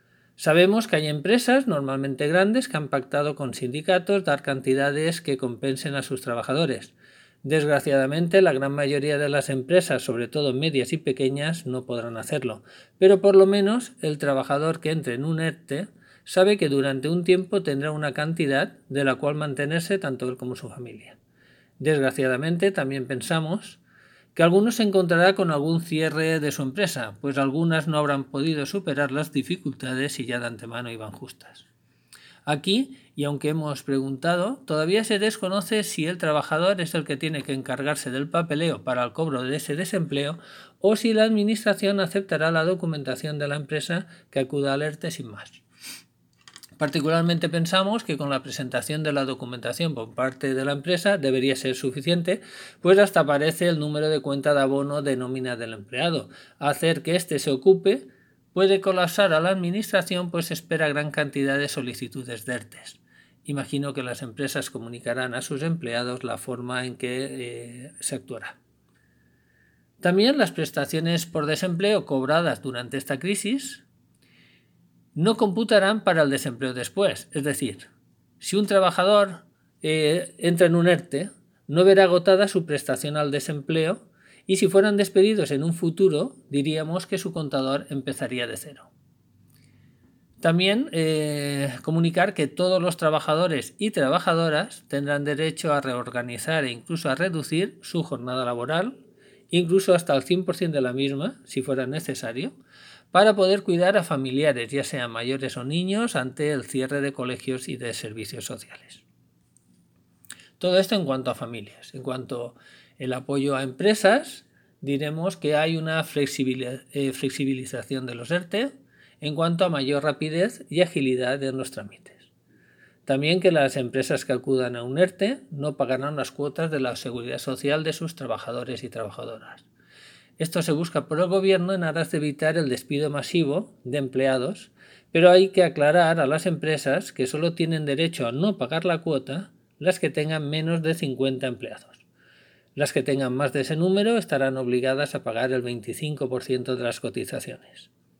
Sabemos que hay empresas, normalmente grandes, que han pactado con sindicatos dar cantidades que compensen a sus trabajadores. Desgraciadamente, la gran mayoría de las empresas, sobre todo medias y pequeñas, no podrán hacerlo, pero por lo menos el trabajador que entre en un ERTE sabe que durante un tiempo tendrá una cantidad de la cual mantenerse tanto él como su familia. Desgraciadamente, también pensamos que algunos se encontrará con algún cierre de su empresa, pues algunas no habrán podido superar las dificultades y ya de antemano iban justas. Aquí, y aunque hemos preguntado, todavía se desconoce si el trabajador es el que tiene que encargarse del papeleo para el cobro de ese desempleo o si la Administración aceptará la documentación de la empresa que acuda al ERTE sin más. Particularmente pensamos que con la presentación de la documentación por parte de la empresa debería ser suficiente, pues hasta aparece el número de cuenta de abono de nómina del empleado. Hacer que éste se ocupe puede colapsar a la administración, pues espera gran cantidad de solicitudes de ERTES. Imagino que las empresas comunicarán a sus empleados la forma en que eh, se actuará. También las prestaciones por desempleo cobradas durante esta crisis no computarán para el desempleo después. Es decir, si un trabajador eh, entra en un ERTE, no verá agotada su prestación al desempleo y si fueran despedidos en un futuro, diríamos que su contador empezaría de cero. También eh, comunicar que todos los trabajadores y trabajadoras tendrán derecho a reorganizar e incluso a reducir su jornada laboral, incluso hasta el 100% de la misma, si fuera necesario, para poder cuidar a familiares, ya sean mayores o niños, ante el cierre de colegios y de servicios sociales. Todo esto en cuanto a familias. En cuanto al apoyo a empresas, diremos que hay una eh, flexibilización de los ERTE en cuanto a mayor rapidez y agilidad de los trámites. También que las empresas que acudan a un ERTE no pagarán las cuotas de la seguridad social de sus trabajadores y trabajadoras. Esto se busca por el gobierno en aras de evitar el despido masivo de empleados, pero hay que aclarar a las empresas que solo tienen derecho a no pagar la cuota las que tengan menos de 50 empleados. Las que tengan más de ese número estarán obligadas a pagar el 25% de las cotizaciones.